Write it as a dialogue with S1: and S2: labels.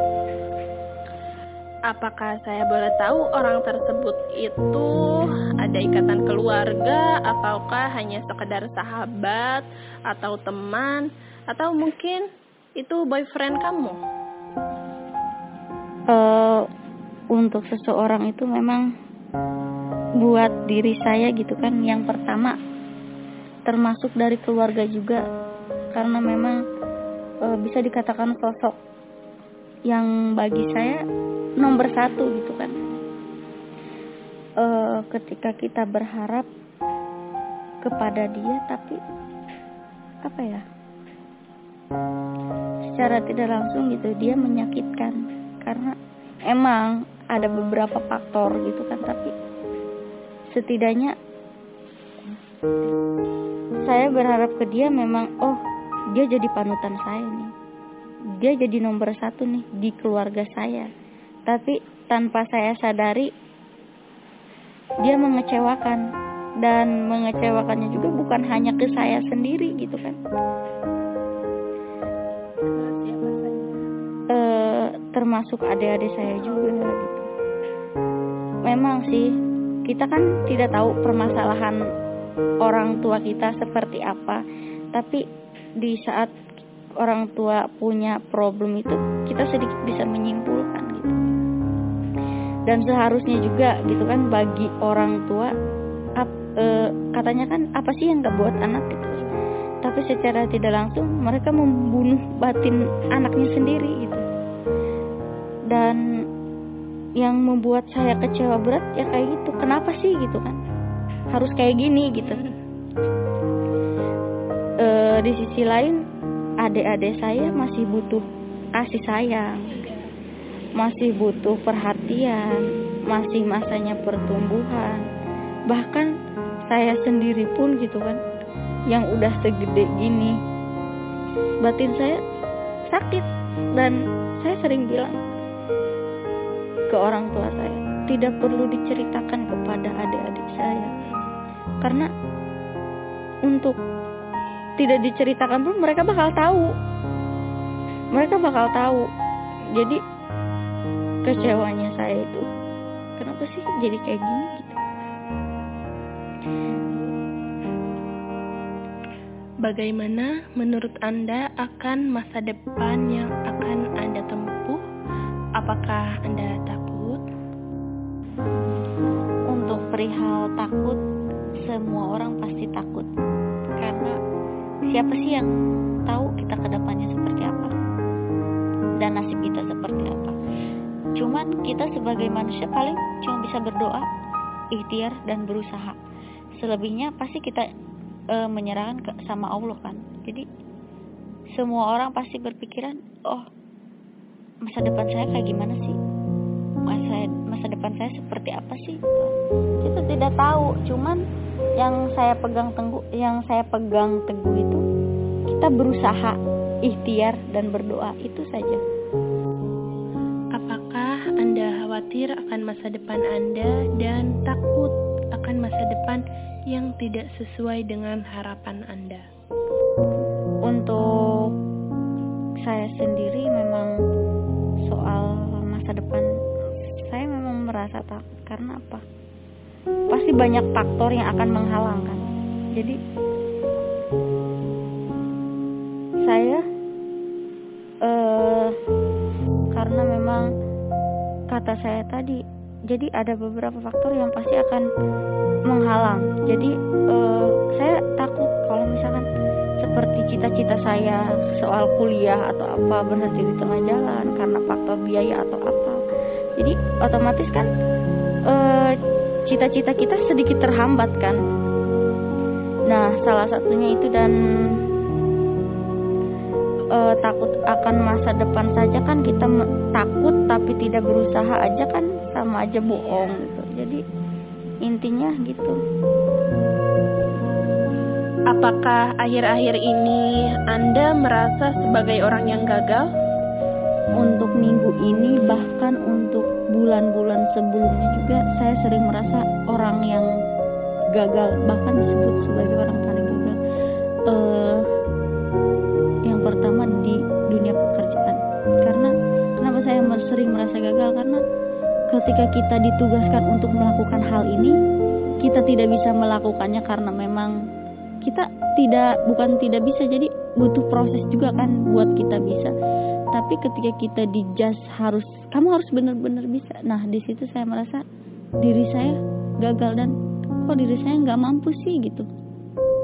S1: Apakah saya boleh tahu orang tersebut itu ada ikatan keluarga ataukah hanya sekedar sahabat atau teman atau mungkin itu boyfriend kamu?
S2: Uh, untuk seseorang itu memang buat diri saya gitu kan yang pertama termasuk dari keluarga juga. Karena memang e, bisa dikatakan sosok yang bagi saya nomor satu gitu kan. E, ketika kita berharap kepada dia tapi apa ya secara tidak langsung gitu dia menyakitkan. Karena emang ada beberapa faktor gitu kan tapi setidaknya saya berharap ke dia memang oh dia jadi panutan saya nih. Dia jadi nomor satu nih di keluarga saya. Tapi tanpa saya sadari dia mengecewakan. Dan mengecewakannya juga bukan hanya ke saya sendiri gitu kan. E, termasuk adik-adik saya juga gitu. Memang sih kita kan tidak tahu permasalahan orang tua kita seperti apa. Tapi di saat orang tua punya problem itu kita sedikit bisa menyimpulkan gitu. Dan seharusnya juga gitu kan bagi orang tua ap, e, katanya kan apa sih yang gak buat anak? gitu. Tapi secara tidak langsung mereka membunuh batin anaknya sendiri gitu. Dan yang membuat saya kecewa berat ya kayak gitu. Kenapa sih gitu kan? Harus kayak gini gitu. E, di sisi lain adik-adik saya masih butuh kasih sayang masih butuh perhatian masih masanya pertumbuhan. Bahkan saya sendiri pun gitu kan yang udah segede gini batin saya sakit. Dan saya sering bilang ke orang tua saya tidak perlu diceritakan kepada adik-adik saya. Karena untuk tidak diceritakan pun mereka bakal tahu. Mereka bakal tahu. Jadi kecewanya saya itu kenapa sih jadi kayak gini gitu?
S1: Bagaimana menurut Anda akan masa depan yang akan Anda tempuh? Apakah Anda
S2: perihal takut, semua orang pasti takut. Karena siapa sih yang tahu kita ke depannya seperti apa? Dan nasib kita seperti apa? Cuman kita sebagai manusia paling cuma bisa berdoa, ikhtiar, dan berusaha. Selebihnya pasti kita e, menyerahkan ke, sama Allah kan. Jadi semua orang pasti berpikiran, oh masa depan saya kayak gimana sih? masa masa depan saya seperti apa sih? Kita tidak tahu. Cuman yang saya pegang teguh yang saya pegang teguh itu kita berusaha ikhtiar dan berdoa. Itu saja.
S1: Apakah anda khawatir akan masa depan anda dan takut akan masa depan yang tidak sesuai dengan harapan anda?
S2: Untuk saya sendiri memang merasa takut karena apa? Pasti banyak faktor yang akan menghalangkan. Jadi saya uh, karena memang kata saya tadi jadi ada beberapa faktor yang pasti akan menghalang. Jadi uh, saya takut kalau misalkan seperti cita-cita saya soal kuliah atau apa berhenti di tengah jalan karena faktor biaya atau apa jadi otomatis kan uh, cita-cita kita sedikit terhambat kan. Nah salah satunya itu dan uh, takut akan masa depan saja kan kita takut tapi tidak berusaha aja kan sama aja bohong gitu. Jadi intinya gitu.
S1: Apakah akhir-akhir ini Anda merasa sebagai orang yang gagal?
S2: Untuk minggu ini bahkan untuk bulan-bulan sebelumnya juga saya sering merasa orang yang gagal bahkan disebut sebagai orang paling gagal uh, yang pertama di dunia pekerjaan. Karena kenapa saya sering merasa gagal? Karena ketika kita ditugaskan untuk melakukan hal ini kita tidak bisa melakukannya karena memang kita tidak bukan tidak bisa jadi butuh proses juga kan buat kita bisa. Tapi ketika kita di harus kamu harus benar-benar bisa nah di situ saya merasa diri saya gagal dan kok diri saya nggak mampu sih gitu